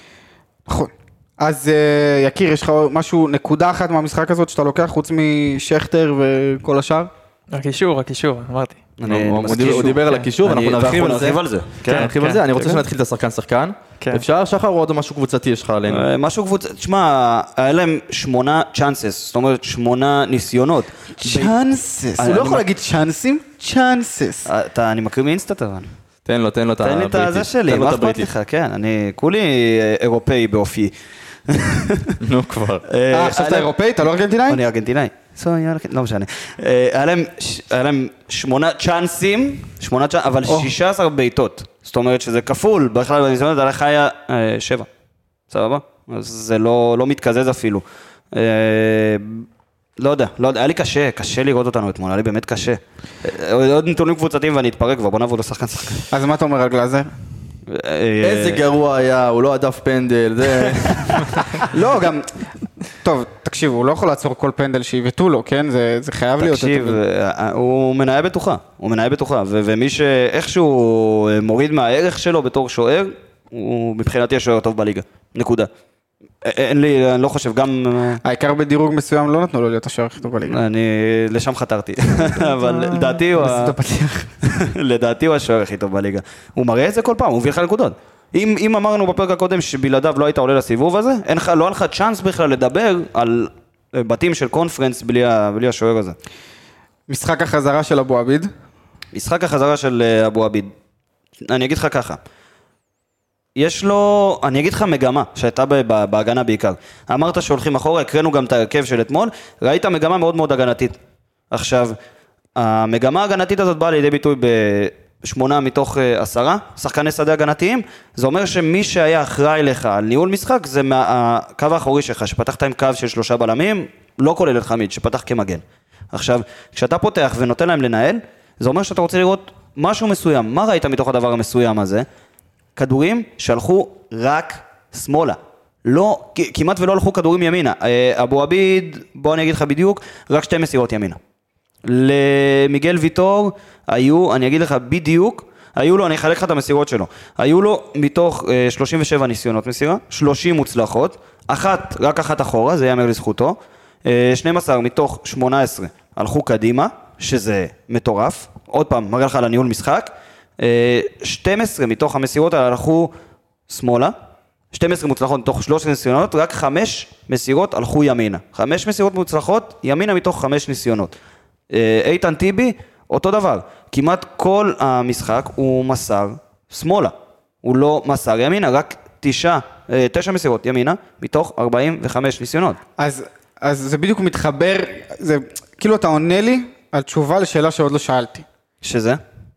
נכון. אז אה, יקיר, יש לך משהו, נקודה אחת מהמשחק הזאת שאתה לוקח, חוץ משכטר וכל השאר? הקישור, הקישור, אמרתי. אני הוא- הוא מסכים. דיבר- הוא דיבר על כן. הקישור, אני- אנחנו נרחיב על זה. על זה. כן, נתחיל כן. על זה, אני רוצה תגיד. שנתחיל את השחקן שחקן. כן. אפשר, שחר, או עוד משהו קבוצתי יש לך עלינו? אה, משהו קבוצה, תשמע, היה להם שמונה צ'אנסס, זאת אומרת שמונה ניסיונות. צ'אנסס. אני- הוא לא אני- יכול להגיד צ'אנסים? צ'אנסס. אה, אתה, אני מקריא מאינסטאט אבל. תן לו, תן לו את תן לי הבריטי. את הזה שלי, תן לו מה את אכפת הבריטי. לך, כן, אני כולי אה, אירופאי באופי. אה, נו כבר. אה, עכשיו אתה אירופאי? אתה לא ארגנטינאי? אוקיי. אני ארגנטינאי. So, yeah, לא משנה. אה, היה להם ש- היה להם שמונה צ'אנסים, שמונה צ'אנסים, אבל 16 בעיטות. זאת אומרת שזה כפול, בכלל בניסיונות הלכה היה אה, שבע. סבבה? אז זה לא לא מתקזז אפילו. אה, לא יודע, לא יודע, היה לי קשה, קשה לראות אותנו אתמול, היה לי באמת קשה. אה, עוד עוד נתונים קבוצתיים ואני אתפרק כבר, בוא נעבור לשחקן שחקן. אז מה אתה אומר על גלאזר? אה, איזה גרוע היה, הוא לא הדף פנדל, זה... לא, גם... טוב, תקשיב, הוא לא יכול לעצור כל פנדל שיבטאו לו, כן? זה זה חייב להיות... תקשיב, יותר- אה, הוא מניה בטוחה, הוא מניה בטוחה, ו- ומי שאיכשהו אה, מוריד מהערך שלו בתור שוער, הוא מבחינתי השוער הטוב בליגה, נקודה. א- אין לי, אני לא חושב, גם אה, העיקר בדירוג מסוים לא נתנו לו להיות השוער הכי טוב בליגה. אני, לשם חתרתי, אבל לדעתי הוא, ה- לדעתי הוא השוער הכי טוב בליגה. הוא מראה את זה כל פעם, הוא מביא לך נקודות. אם, אם אמרנו בפרק הקודם שבלעדיו לא היית עולה לסיבוב הזה, אין לך, לא היה לך צ'אנס בכלל לדבר על בתים של קונפרנס בלי, ה- בלי השוער הזה. משחק החזרה של אבו עביד. משחק החזרה של אה, אבו עביד, אני אגיד לך ככה, יש לו, אני אגיד לך מגמה שהייתה ב- ב- בהגנה בעיקר. אמרת שהולכים אחורה, הקראנו גם את ההרכב של אתמול, ראית מגמה מאוד מאוד הגנתית. עכשיו, המגמה ההגנתית הזאת באה לידי ביטוי בשמונה מתוך אה, עשרה שחקני שדה הגנתיים, זה אומר שמי שהיה אחראי לך על ניהול משחק זה מה- הקו האחורי שלך, שפתחת עם קו של שלושה בלמים, לא כולל אלחמיד, שפתח כמגן. עכשיו, כשאתה פותח ונותן להם לנהל, זה אומר שאתה רוצה לראות משהו מסוים. מה ראית מתוך הדבר המסוים הזה? כדורים שהלכו רק שמאלה. לא, כ- כמעט ולא הלכו כדורים ימינה. אה, אבו עביד, בוא אני אגיד לך בדיוק, רק שתי מסירות ימינה. למיגל ויטור היו, אני אגיד לך בדיוק, היו לו, אני אחלק לך את המסירות שלו, היו לו מתוך אה, 37 ניסיונות מסירה, 30 מוצלחות, אחת, רק אחת אחורה, זה ייאמר לזכותו, אה, 12 מתוך 18 הלכו קדימה, שזה מטורף, עוד פעם, מראה לך על הניהול משחק, אה, 12 מתוך המסירות האלה הלכו שמאלה, 12 מוצלחות מתוך 13 ניסיונות, רק 5 מסירות הלכו ימינה. 5 מסירות מוצלחות, ימינה מתוך 5 ניסיונות. אה, איתן טיבי, אותו דבר. כמעט כל המשחק הוא מסר שמאלה. הוא לא מסר ימינה, רק 9, 9 מסירות ימינה מתוך 45 ניסיונות. אז, אז זה בדיוק מתחבר, זה כאילו אתה עונה לי על תשובה לשאלה שעוד לא שאלתי. שזה?